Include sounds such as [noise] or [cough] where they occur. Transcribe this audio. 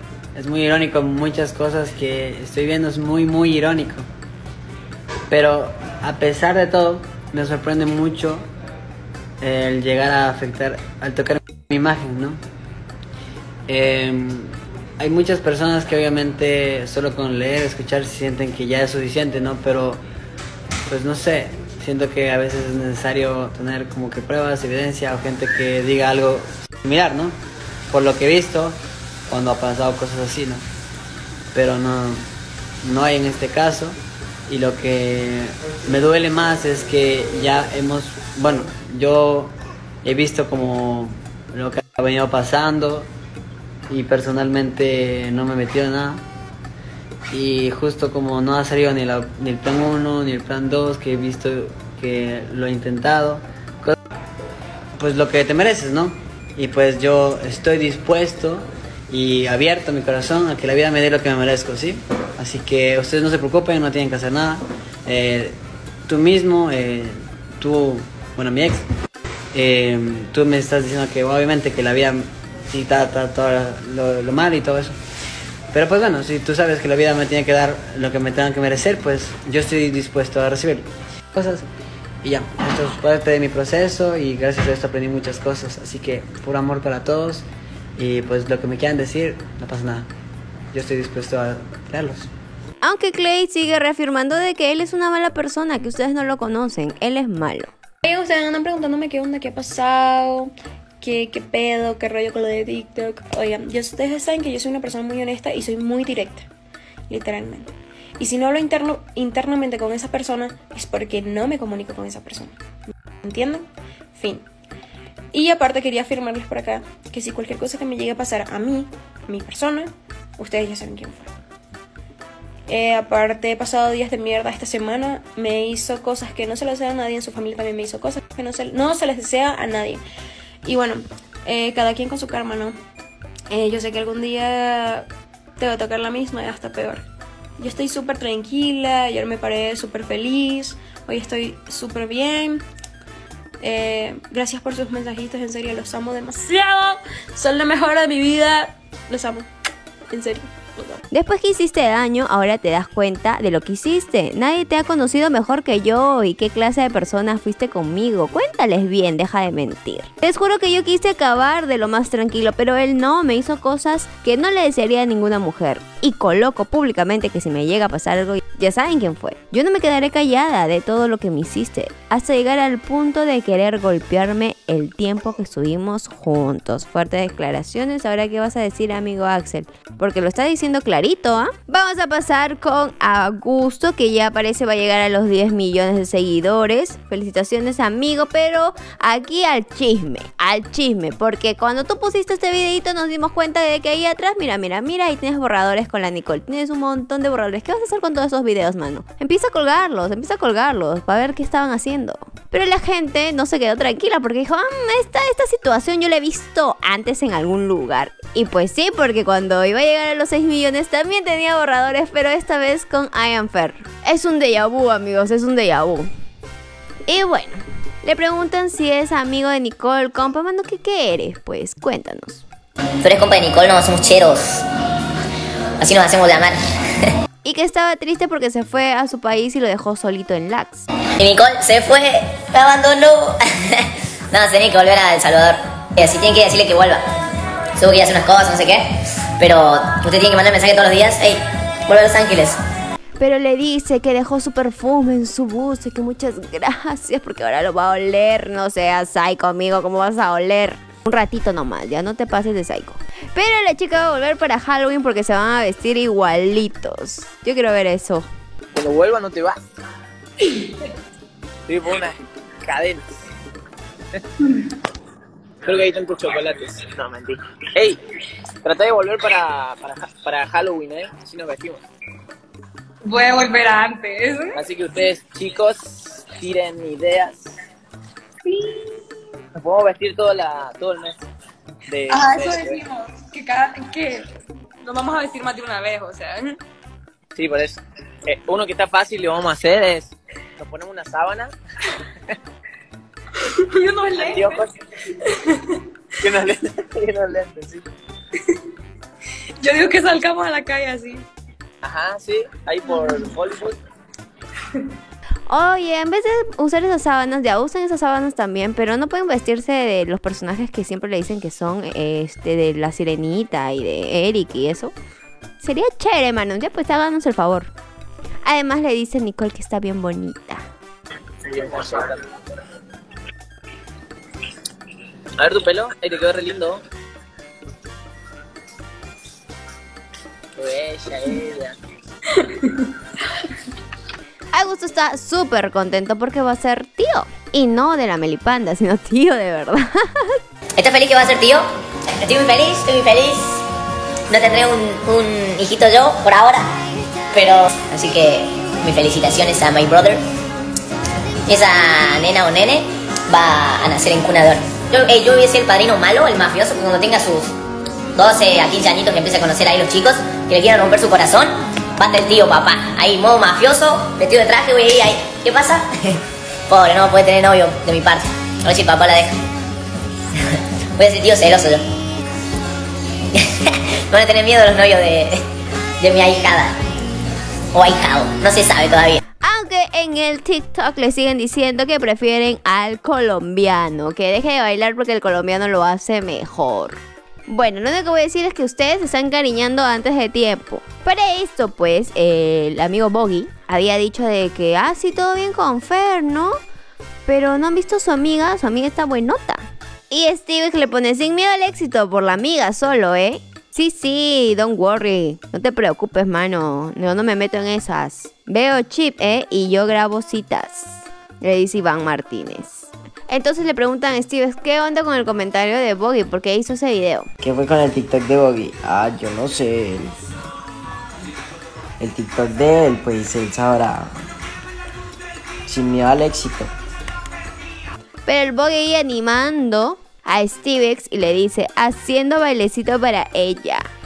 es muy irónico muchas cosas que estoy viendo es muy muy irónico. Pero a pesar de todo, me sorprende mucho el llegar a afectar, al tocar mi imagen, ¿no? Em, hay muchas personas que obviamente solo con leer, escuchar, sienten que ya es suficiente, ¿no? Pero, pues no sé, siento que a veces es necesario tener como que pruebas, evidencia o gente que diga algo similar, ¿no? Por lo que he visto, cuando ha pasado cosas así, ¿no? Pero no, no hay en este caso. Y lo que me duele más es que ya hemos, bueno, yo he visto como lo que ha venido pasando y personalmente no me he en nada. Y justo como no ha salido ni, ni el plan 1 ni el plan 2, que he visto que lo he intentado, pues lo que te mereces, ¿no? Y pues yo estoy dispuesto y abierto mi corazón a que la vida me dé lo que me merezco, ¿sí? Así que ustedes no se preocupen, no tienen que hacer nada. Eh, tú mismo, eh, tú, bueno, mi ex, eh, tú me estás diciendo que obviamente que la vida sí está, todo lo, lo, mal y todo eso. Pero pues bueno, si tú sabes que la vida me tiene que dar lo que me tenga que merecer, pues yo estoy dispuesto a recibir cosas. Y ya, esto es parte de mi proceso y gracias a esto aprendí muchas cosas. Así que puro amor para todos. Y pues lo que me quieran decir, no pasa nada. Yo estoy dispuesto a leerlos. Aunque Clay sigue reafirmando de que él es una mala persona, que ustedes no lo conocen, él es malo. Ustedes andan preguntándome qué onda, qué ha pasado, qué, qué pedo, qué rollo con lo de TikTok. Oigan, yo, ustedes saben que yo soy una persona muy honesta y soy muy directa, literalmente. Y si no hablo interno, internamente con esa persona, es porque no me comunico con esa persona. ¿Entienden? Fin. Y aparte quería afirmarles por acá que si cualquier cosa que me llegue a pasar a mí, a mi persona, ustedes ya saben quién fue. Eh, aparte, he pasado días de mierda esta semana. Me hizo cosas que no se le desea a nadie. En su familia también me hizo cosas que no se, no se les desea a nadie. Y bueno, eh, cada quien con su karma, ¿no? Eh, yo sé que algún día te va a tocar la misma y hasta peor. Yo estoy súper tranquila. Ayer me paré súper feliz. Hoy estoy súper bien. Gracias por sus mensajitos. En serio, los amo demasiado. Son la mejor de mi vida. Los amo. En serio. Después que hiciste daño, ahora te das cuenta de lo que hiciste. Nadie te ha conocido mejor que yo y qué clase de persona fuiste conmigo. Cuéntales bien, deja de mentir. Les juro que yo quise acabar de lo más tranquilo, pero él no, me hizo cosas que no le desearía a ninguna mujer. Y coloco públicamente que si me llega a pasar algo, ya saben quién fue. Yo no me quedaré callada de todo lo que me hiciste, hasta llegar al punto de querer golpearme el tiempo que estuvimos juntos. Fuertes declaraciones, ahora qué vas a decir amigo Axel, porque lo está diciendo clarito, ¿ah? Vamos a pasar con Augusto, que ya parece va a llegar a los 10 millones de seguidores. Felicitaciones amigo, pero aquí al chisme, al chisme, porque cuando tú pusiste este videito nos dimos cuenta de que ahí atrás, mira, mira, mira, ahí tienes borradores con la Nicole, tienes un montón de borradores. ¿Qué vas a hacer con todos esos videos, mano? Empieza a colgarlos, empieza a colgarlos para ver qué estaban haciendo. Pero la gente no se quedó tranquila porque dijo, "Ah, esta, esta situación yo la he visto antes en algún lugar. Y pues sí, porque cuando iba a llegar a los 6 millones también tenía borradores, pero esta vez con I Am Fair. Es un déjà vu, amigos, es un déjà vu. Y bueno, le preguntan si es amigo de Nicole, compa, mano, ¿qué, qué eres? Pues cuéntanos. Tú eres compa de Nicole, no, somos cheros. Así nos hacemos llamar. [laughs] Y que estaba triste porque se fue a su país y lo dejó solito en Lax. Y Nicole se fue, me abandonó. [laughs] no, se tiene que volver a El Salvador. Y así tienen que decirle que vuelva. Supongo que ya hace unas cosas, no sé qué. Pero usted tiene que mandar mensaje todos los días. Hey, vuelve a Los Ángeles. Pero le dice que dejó su perfume en su bus y que muchas gracias porque ahora lo va a oler. No seas psycho, amigo, ¿cómo vas a oler? Un ratito nomás, ya no te pases de psycho. Pero la chica va a volver para Halloween porque se van a vestir igualitos. Yo quiero ver eso. Cuando vuelva no te vas. Por unas cadenas. Creo que hay tantos chocolates. No, mentira. Ey, trata de volver para, para, para Halloween, ¿eh? Así nos vestimos. Voy a volver antes. Así que ustedes, chicos, tiren ideas. Nos podemos vestir todo, la, todo el mes. De, Ah, de- eso de- decimos. Que, cada, que nos vamos a vestir más de una vez, o sea. Sí, por eso. Eh, uno que está fácil y lo vamos a hacer es, nos ponemos una sábana, [laughs] [laughs] Y unos lentes. [laughs] y unos lentes, y unos lentes, sí. Yo digo que salgamos a la calle así. Ajá, sí, ahí por Hollywood. Oye, en vez de usar esas sábanas, ya usan esas sábanas también, pero no pueden vestirse de los personajes que siempre le dicen que son este de la sirenita y de Eric y eso. Sería chévere, mano. Ya pues háganos el favor. Además le dice Nicole que está bien bonita. A ver tu pelo, ahí te quedó re lindo. Bella ella. [laughs] Augusto está súper contento porque va a ser tío. Y no de la melipanda, sino tío de verdad. [laughs] ¿Estás feliz que va a ser tío? Estoy muy feliz, estoy muy feliz. No tendré un, un hijito yo por ahora, pero así que mis felicitaciones a my brother. Esa nena o nene va a nacer en cuna de oro. Yo, eh, yo voy a ser el padrino malo, el mafioso, que cuando tenga sus 12 a 15 añitos que empiece a conocer ahí los chicos que le quieran romper su corazón, van del tío papá. Ahí, modo mafioso, vestido de traje, ahí, ahí. ¿Qué pasa? [laughs] Pobre, no puede tener novio de mi parte. A ver si papá la deja. Voy a ser tío celoso yo. [laughs] Van a tener miedo los novios de, de mi ahijada. O ahijado, no se sabe todavía. Aunque en el TikTok le siguen diciendo que prefieren al colombiano, que deje de bailar porque el colombiano lo hace mejor. Bueno, lo único que voy a decir es que ustedes se están cariñando antes de tiempo. Para esto, pues, el amigo Boggy había dicho de que, ah, sí, todo bien con Fer, ¿no? Pero no han visto a su amiga, su amiga está buenota. Y Steve le pone sin miedo al éxito por la amiga solo, ¿eh? Sí, sí, don't worry. No te preocupes, mano. Yo no me meto en esas. Veo chip, ¿eh? Y yo grabo citas. Le dice Iván Martínez. Entonces le preguntan a Steve, ¿qué onda con el comentario de Boggy? ¿Por qué hizo ese video? ¿Qué fue con el TikTok de Boggy? Ah, yo no sé. El, TikTok de él, pues él sabrá. Sin miedo al éxito. Pero el Boggy animando a Stevex y le dice, haciendo bailecito para ella.